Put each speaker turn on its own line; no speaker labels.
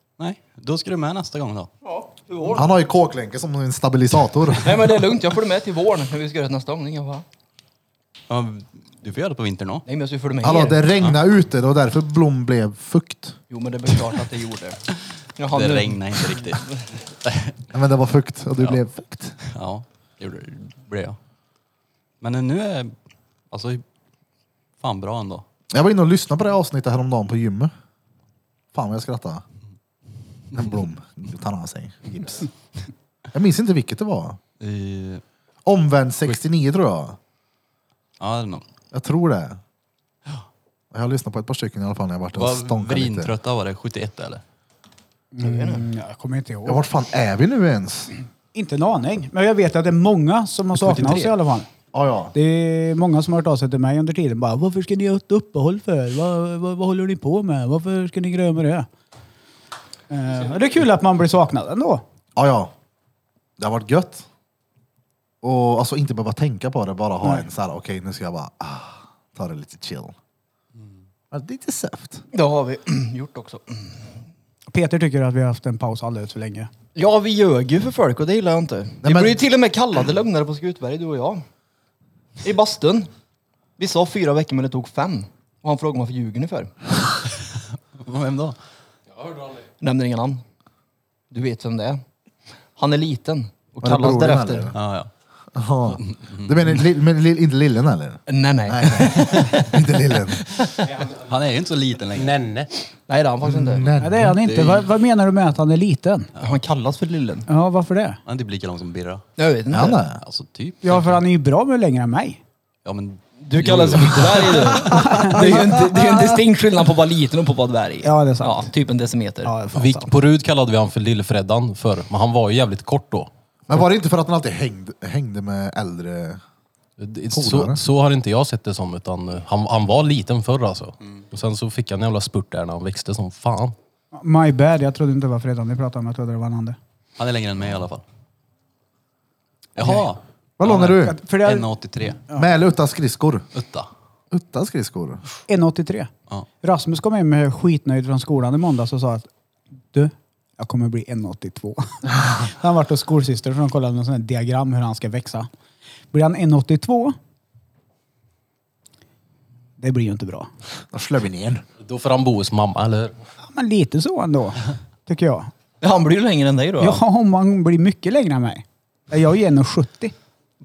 Nej, då ska du med nästa gång då.
Ja, du år.
Han har ju kåklänken som en stabilisator.
Nej men det är långt, jag följer med till våren när vi ska göra det nästa gång. Jag bara,
Ja, du får göra det på vintern då.
nej men jag ska ju följa med
Hallå,
er.
det regnade ute, det var därför Blom blev fukt.
Jo men det är väl klart att det gjorde. Jaha,
det
nu-
regnar inte riktigt.
Nej, Men det var fukt och du blev fukt.
Ja, det gjorde det. blev jag. Men nu är alltså fan bra ändå.
Jag var inne och lyssnade på det här avsnittet häromdagen på gymmet. Fan vad jag skrattade. En Blom tar han sig gips. Jag minns inte vilket det var.
I,
Omvänd 69 tror jag.
ja, det är nog-
Jag tror det. Jag har lyssnat på ett par stycken i alla fall när jag varit och
Vad
stånkat lite.
vrintrötta var det? 71 eller?
Mm, jag kommer inte ihåg.
Ja, vart fan är vi nu ens?
Inte en aning. Men jag vet att det är många som har saknat oss i alla fall.
Ja, ja.
Det är många som har hört av sig till mig under tiden. Bara, Varför ska ni ha ett uppehåll för? Vad, vad, vad håller ni på med? Varför ska ni gröna med det? Eh, det är kul att man blir saknad ändå.
Ja, ja. Det har varit gött. Och alltså inte behöva tänka på det, bara ha en så här, okej nu ska jag bara ah, ta det lite chill. Ja, lite söft.
Det har vi gjort också.
Peter tycker att vi har haft en paus alldeles för länge.
Ja, vi ljög ju för folk och det gillar jag inte. vi
men-
blev ju till och med kallade lögnare på Skutberg, du och jag. I bastun. Vi sa fyra veckor men det tog fem. Och han frågade varför ljuger ni för?
Vem då?
Nämner inga namn. Du vet vem det är. Han är liten och
Var det
kallas
brodern
därefter.
eller?
Ja, ja.
Jaha. Du menar li- men, li- inte lillen eller?
Nej, nej. Nej,
Nej, nej. inte lillen.
Han är ju inte så liten längre.
Nenne.
det är han faktiskt inte.
Nej.
Nej, det är han inte. Vad, vad menar du med att han är liten?
Han kallas för Lillen.
Ja, varför det?
Han är typ lika lång som Birra.
Jag vet inte.
Ja, nej.
Alltså typ.
Ja, för han är ju bra mycket längre än mig.
Ja, men,
Du kallas för dvärg du. Det är ju en, det är ju en distinkt skillnad på att vara liten och på att vara dvärg.
Ja, det är sant.
Ja, typ en decimeter.
Ja, det är fan
Vi,
sant.
på Rud kallade vi han för Lillfreddan förr, men han var ju jävligt kort då.
Men var det inte för att han alltid hängde, hängde med äldre?
Det-
Polare.
Så, så har inte jag sett det som, utan eh, han, han var liten förr alltså.
Mm.
Och sen så fick han en jävla spurt där när han växte som fan.
My bad, jag trodde inte det var Fredan vi pratade om. Jag trodde det var en annan.
han är längre än mig i alla fall. Jaha!
Vad lång är du?
För det är
1,83.
Med eller utan skridskor?
Utta.
Utan skridskor?
1,83.
Ja.
Rasmus kom hem med skitnöjd från skolan i måndags och sa att du, jag kommer bli 1,82. han vart hos skolsyster för de kollade någon sån här diagram hur han ska växa. Blir han 1,82? Det blir ju inte bra.
Då slår vi ner.
Då får han bo hos mamma, eller hur?
Ja, men lite så ändå, tycker jag.
Ja, Han blir ju längre än dig då.
Ja, om man blir mycket längre än mig. Jag är ju 1,70.